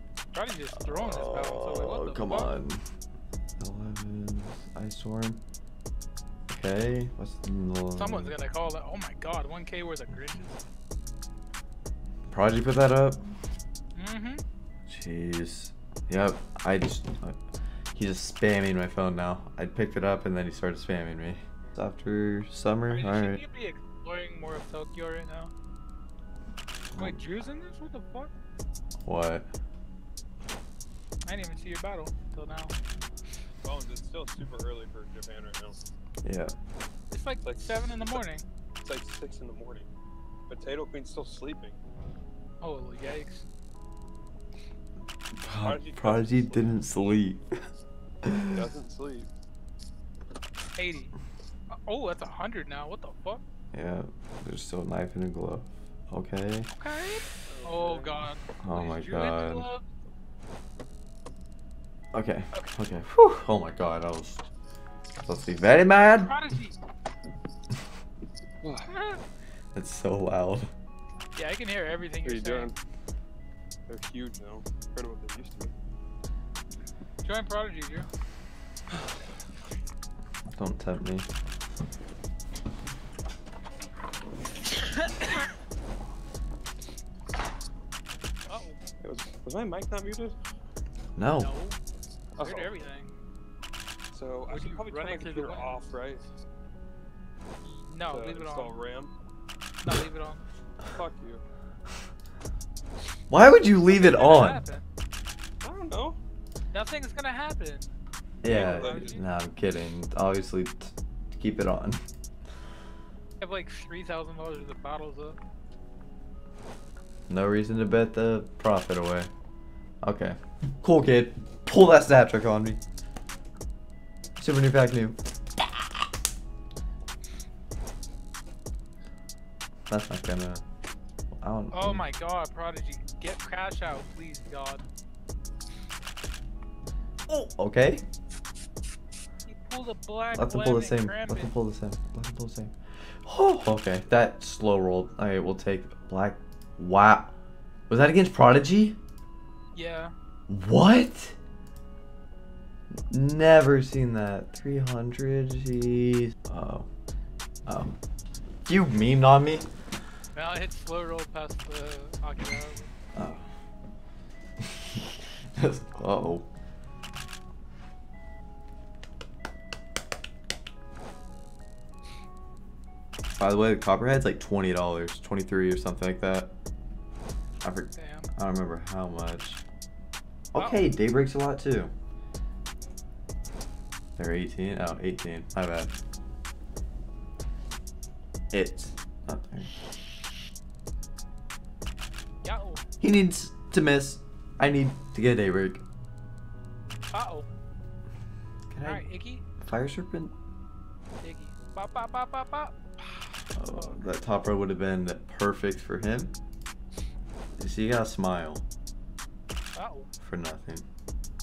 Prodigy just throwing this battle. So like, what Oh, come fuck? on. Eleven. Ice Storm. Okay. What's the Someone's gonna call that. Oh my god, 1K worth of Grinches. Prodigy put that up? Mm-hmm. Jeez. Yep. I just. Uh, he's just spamming my phone now. I picked it up and then he started spamming me. It's after summer. Shouldn't Alright. you be exploring more of Tokyo right now? Wait, Drew's in this? What the fuck? What? I didn't even see your battle till now. Bones, it's still super early for Japan right now. Yeah. It's like, Like 7 in the morning. It's like six in the morning. Potato Queen's still sleeping. Oh, yikes. Prodigy Prodigy doesn't didn't sleep. Doesn't sleep. 80. Uh, Oh, that's 100 now. What the fuck? yeah. There's still a knife in a glove. Okay. Okay. Oh god. Oh Is my Drew the god. Glove? Okay. Okay. Whew. Oh my god. I was supposed to be very mad. Prodigy. It's so loud. yeah, I can hear everything What you're you saying. doing? They're huge now compared to what they used to be. Join Prodigy, Drew. Don't tempt me. Uh-oh. It was, was my mic not muted? No. No. Oh, Heard everything. So I should probably turn my running the computer off, right? No, to leave it install on. RAM. No, leave it on. Fuck you. Why would you leave it Nothing's gonna on? happen. I don't know. Nothing's gonna happen. Yeah. Prodigy? No, I'm kidding. Obviously, t- keep it on. I have like three thousand dollars of bottles up. No reason to bet the profit away. Okay. Cool kid. Pull that StatTrak on me. Super new pack new. That's not gonna. I don't. Oh my god, Prodigy, get crash out, please, God. Oh. Okay. He pulled a black. Let them pull the same. Let them pull the same. Let them pull the same. Oh, okay. That slow rolled. Alright, we'll take black. Wow. Was that against Prodigy? Yeah. What? Never seen that. 300. Jeez. Oh. Oh. You memed on me? Now I hit slow roll past the Akira. Oh. Just- Uh-oh. By the way, the Copperhead's like twenty dollars, twenty three or something like that. I. I don't remember how much. Okay, Daybreak's a lot too. They're 18? Oh, 18. My bad. It's not there. Yo. He needs to miss. I need to get a Daybreak. Uh oh. Can I Alright, Iggy. Fire Serpent? Iggy. Bop, bop, bop, bop, bop. Oh, that top row would have been perfect for him. See, you gotta smile Uh oh. for nothing.